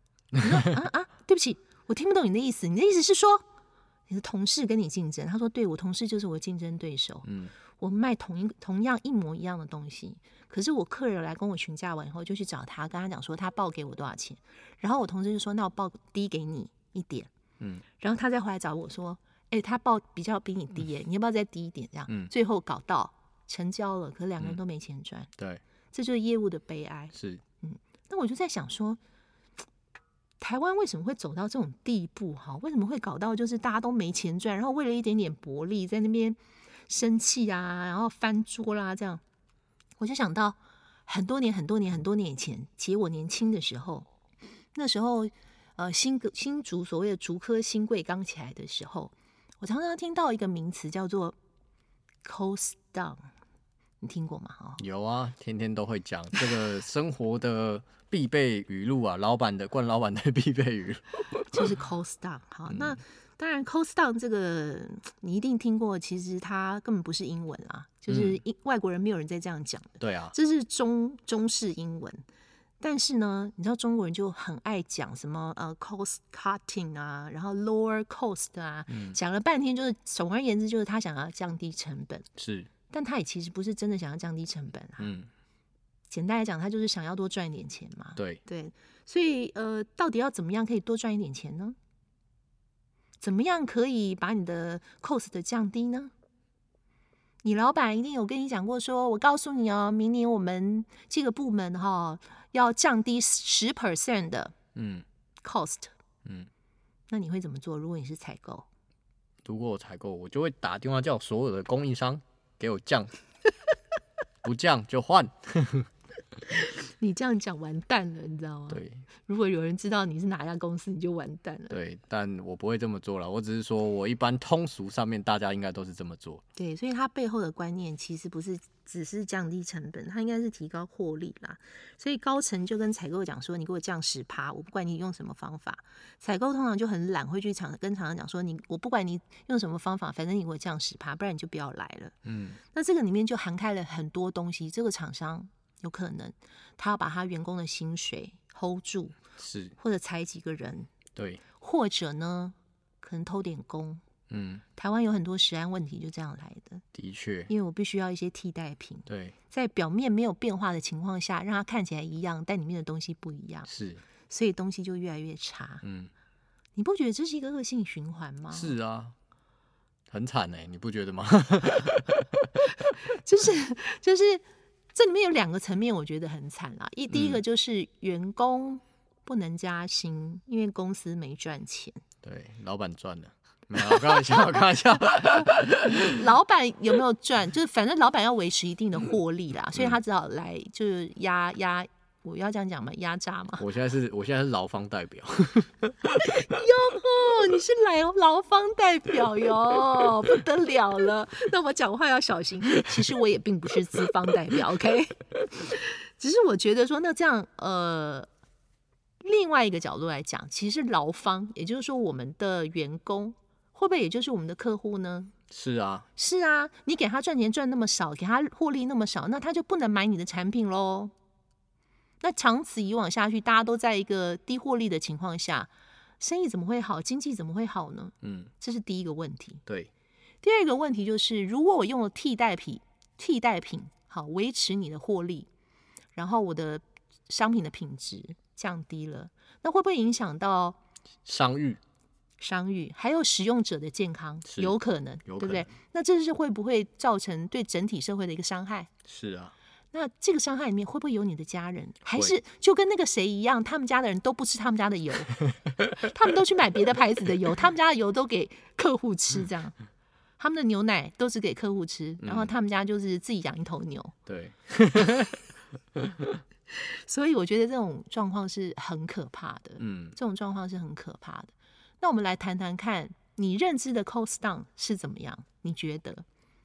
我说啊啊，对不起，我听不懂你的意思。你的意思是说你的同事跟你竞争？他说对，我同事就是我的竞争对手。嗯，我们卖同一同样一模一样的东西，可是我客人来跟我询价完以后，就去找他，跟他讲说他报给我多少钱，然后我同事就说那我报低给你一点，嗯，然后他再回来找我说，哎、他报比较比你低耶、你要不要再低一点这样？嗯最后搞到成交了，可是两个人都没钱赚，对，这就是业务的悲哀。是，那我就在想说，台湾为什么会走到这种地步？哈，为什么会搞到就是大家都没钱赚，然后为了一点点薄利，在那边生气啊，然后翻桌啦、这样我就想到很多年、很多年、很多年以前，其实我年轻的时候，那时候呃新格新竹所谓的竹科新贵刚起来的时候，我常常听到一个名词叫做 “cost down”，你听过吗？哈、有啊，天天都会讲 这个生活的必备语录啊，老板的惯老板的必备语录。就是 cost down。好，嗯那当然 cost down 这个你一定听过，其实它根本不是英文啦，就是嗯英外国人没有人在这样讲的，对啊，这是中中式英文。但是呢，你知道中国人就很爱讲什么呃 cost cutting 啊，然后 lower cost 啊，嗯讲了半天就是，总而言之就是他想要降低成本，是，但他也其实不是真的想要降低成本啊。嗯，简单来讲，他就是想要多赚一点钱嘛。对，对，所以呃，到底要怎么样可以多赚一点钱呢？怎么样可以把你的 cost 降低呢？你老板一定有跟你讲过说，我告诉你哦，明年我们这个部门哈、要降低十 percent 的嗯 cost，嗯。那你会怎么做？如果你是采购，如果我采购，我就会打电话叫所有的供应商给我降， 不降就换。 你这样讲完蛋了，你知道吗？对如果有人知道你是哪家公司，你就完蛋了。对，但我不会这么做了。我只是说我一般通俗上面大家应该都是这么做。对，所以它背后的观念其实不是只是降低成本，它应该是提高获利啦。所以高层就跟采购讲说：“你给我降十趴，我不管你用什么方法。”采购通常就很懒，会去厂跟厂商讲说：“你我不管你用什么方法，反正你给我降十趴，不然你就不要来了。嗯，”那这个里面就涵盖了很多东西，这个厂商有可能他要把他员工的薪水 hold 住，是或者裁几个人，对，或者呢可能偷点工。嗯，台湾有很多食安问题就这样来的。的确，因为我必须要一些替代品，对，在表面没有变化的情况下，让它看起来一样，但里面的东西不一样，是，所以东西就越来越差。嗯，你不觉得这是一个恶性循环吗？，是啊，很惨哎、你不觉得吗？ 就是就是这里面有两个层面，我觉得很惨啦。一第一个就是员工不能加薪，因为公司没赚钱。对，老板赚了，没有，我开玩笑，我开玩笑。老板有没有赚？就是反正老板要维持一定的获利啦，所以他只好来就是压压，我要这样讲嘛，压榨嘛。我现在是，我现在是劳方代表， 哦，你是劳劳方代表哟，不得了了。那我讲话要小心。其实我也并不是资方代表，OK？只是我觉得说，那这样呃，另外一个角度来讲，其实劳方，也就是说我们的员工，会不会也就是我们的客户呢？是啊，是啊，你给他赚钱赚那么少，给他获利那么少，那他就不能买你的产品喽。那长此以往下去，大家都在一个低获利的情况下，生意怎么会好？经济怎么会好呢？嗯，这是第一个问题。对，第二个问题就是，如果我用了替代品，替代品好维持你的获利，然后我的商品的品质降低了，那会不会影响到商誉商誉，还有使用者的健康，是有可能，有对不可对能？那这是会不会造成对整体社会的一个伤害？是啊，那这个伤害里面会不会有你的家人？还会是就跟那个谁一样，他们家的人都不吃他们家的油， 他们都去买别的牌子的油，他们家的油都给客户吃，这样，他们的牛奶都只给客户吃，然后嗯他们家就是自己养一头牛。对，所以我觉得这种状况是很可怕的。嗯，这种状况是很可怕的。那我们来谈谈看，你认知的 cost down 是怎么样？你觉得？